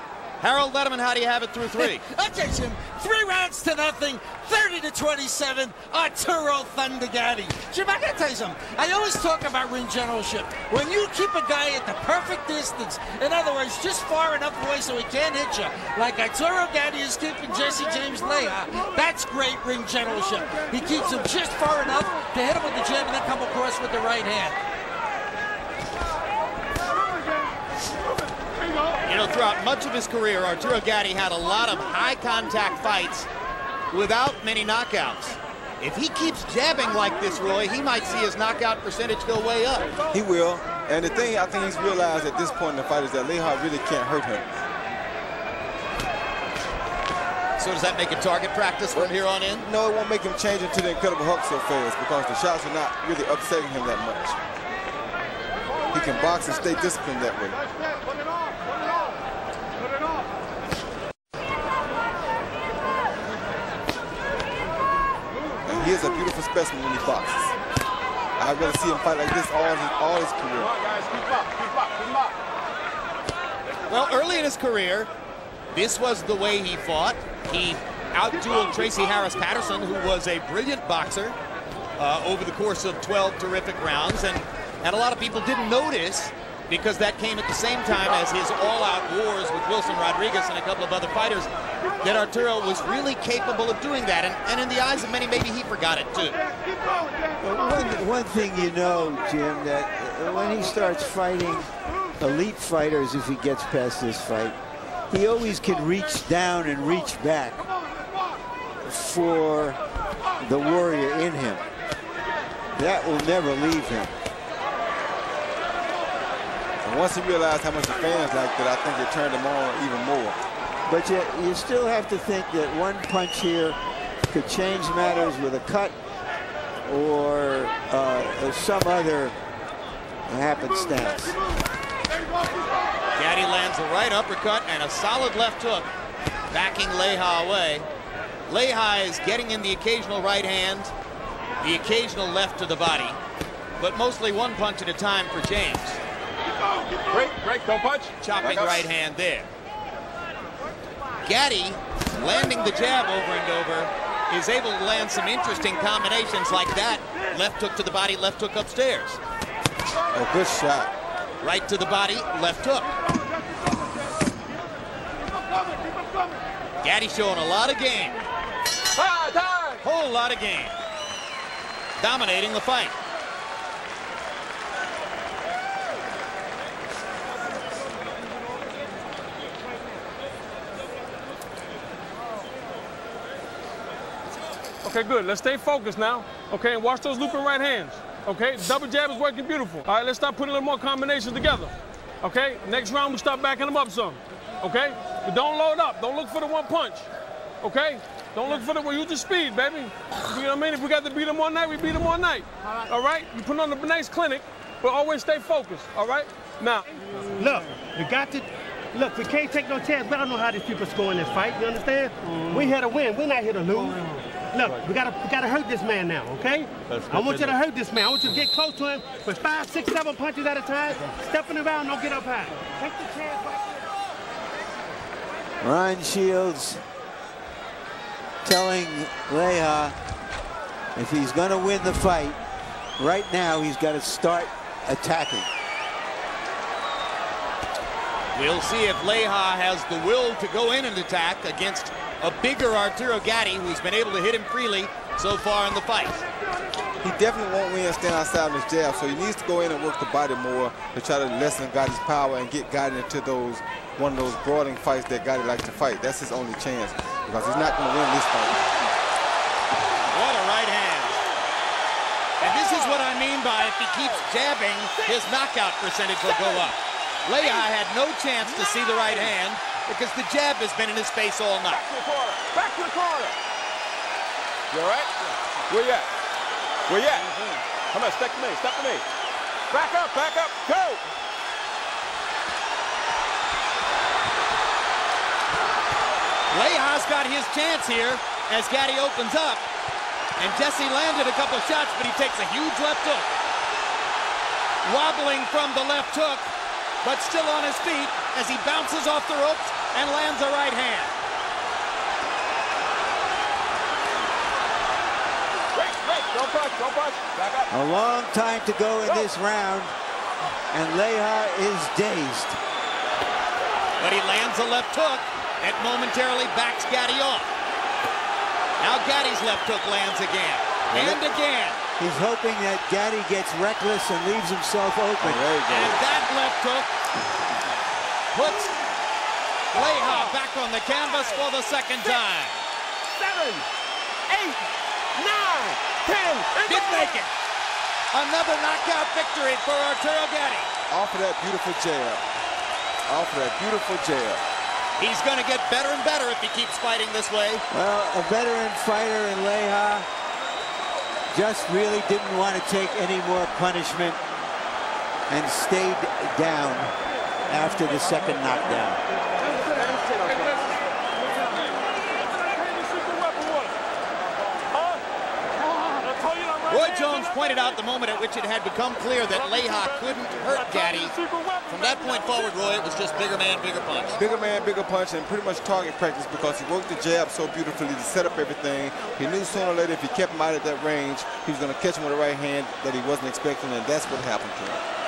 Harold Lederman, how do you have it through three? Okay, Jim. Three rounds to nothing, 30 to 27. Arturo Thunder Gatti. Jim, I gotta tell you something. I always talk about ring generalship. When you keep a guy at the perfect distance, in other words, just far enough away so he can't hit you, like Arturo Gatti is keeping Jesse James Leija, that's great ring generalship. He keeps him just far enough to hit him with the jab and then come across with the right hand. Know, throughout much of his career, Arturo Gatti had a lot of high contact fights without many knockouts. If he keeps jabbing like this, Roy, he might see his knockout percentage go way up. He will. And the thing I think he's realized at this point in the fight is that Leija really can't hurt him. So does that make it target practice from here on in? No, it won't make him change into the incredible Hulk so fast because the shots are not really upsetting him that much. He can box and stay disciplined that way. He is a beautiful specimen when he boxes. I'd rather see him fight like this all his, all his career. Well, early in his career, this was the way he fought. He outdueled Tracy Harris Patterson, who was a brilliant boxer, uh, over the course of 12 terrific rounds. And, and a lot of people didn't notice because that came at the same time as his all-out wars with Wilson Rodriguez and a couple of other fighters, that Arturo was really capable of doing that. And, and in the eyes of many, maybe he forgot it too. Well, one, one thing you know, Jim, that when he starts fighting elite fighters, if he gets past this fight, he always can reach down and reach back for the warrior in him. That will never leave him. And once he realized how much the fans liked it, I think it turned him on even more. But you, you still have to think that one punch here could change matters with a cut or uh, some other happenstance. Gatti lands a right uppercut and a solid left hook, backing Leija away. Leija is getting in the occasional right hand, the occasional left to the body, but mostly one punch at a time for James. Break, break, don't punch. Chopping right hand there. Gatti, landing the jab over and over, is able to land some interesting combinations like that. Left hook to the body, left hook upstairs. A good shot. Right to the body, left hook. Gatti showing a lot of game. Whole lot of game. Dominating the fight. Okay, good. Let's stay focused now. Okay, and watch those looping right hands. Okay, double jab is working beautiful. All right, let's start putting a little more combinations together. Okay, next round we start backing them up some. Okay, but don't load up. Don't look for the one punch. Okay, don't look for the well, use the speed, baby. You know what I mean? If we got to beat them all night, we beat them all night. All right, you put on a nice clinic, but always stay focused. All right, now. Look, we got to. Look, we can't take no chance. We don't know how these people score in this fight. You understand? We here to win. We're not here to lose. Look, we gotta we gotta hurt this man now, okay? I want you to hurt this man. I want you to get close to him with five, six, seven punches at a time. Stepping around, don't get up high. Take the chance right there. Ronnie Shields telling Leija if he's going to win the fight, right now he's got to start attacking. We'll see if Leija has the will to go in and attack against a bigger Arturo Gatti, who's been able to hit him freely so far in the fight. He definitely won't win stand outside of his jab, so he needs to go in and work the body more to try to lessen Gatti's power and get Gatti into those one of those brawling fights that Gatti likes to fight. That's his only chance because he's not going to win this fight. What a right hand. And this is what I mean by if he keeps jabbing, his knockout percentage will go up. Leija had no chance to see the right hand because the jab has been in his face all night. Back to the corner. Back to the corner. You all right? Where you at? Where you at? Mm-hmm. Come on, step to me. Step to me. Back up, back up. Go. Leija's got his chance here as Gatti opens up. And Jesse landed a couple shots, but he takes a huge left hook. Wobbling from the left hook, but still on his feet as he bounces off the ropes and lands a right hand. Wait, wait. Don't push, don't push. Back up. A long time to go in this round, and Leija is dazed. But he lands a left hook that momentarily backs Gatti off. Now Gatti's left hook lands again, and again. He's hoping that Gatti gets reckless and leaves himself open. And that left hook puts Leija back on the canvas for the second time. Seven, eight, nine, ten. Didn't make it. Another knockout victory for Arturo Gatti. Off of that beautiful jab. Off of that beautiful jab. He's going to get better and better if he keeps fighting this way. Well, a veteran fighter in Leija just really didn't want to take any more punishment and stayed down after the second knockdown. Roy Jones pointed out the moment at which it had become clear that Leija couldn't hurt Gatti. From that point forward, Roy, it was just bigger man, bigger punch. Bigger man, bigger punch, and pretty much target practice because he worked the jab so beautifully to set up everything. He knew sooner or later if he kept him out at that range, he was going to catch him with a right hand that he wasn't expecting, and that's what happened to him.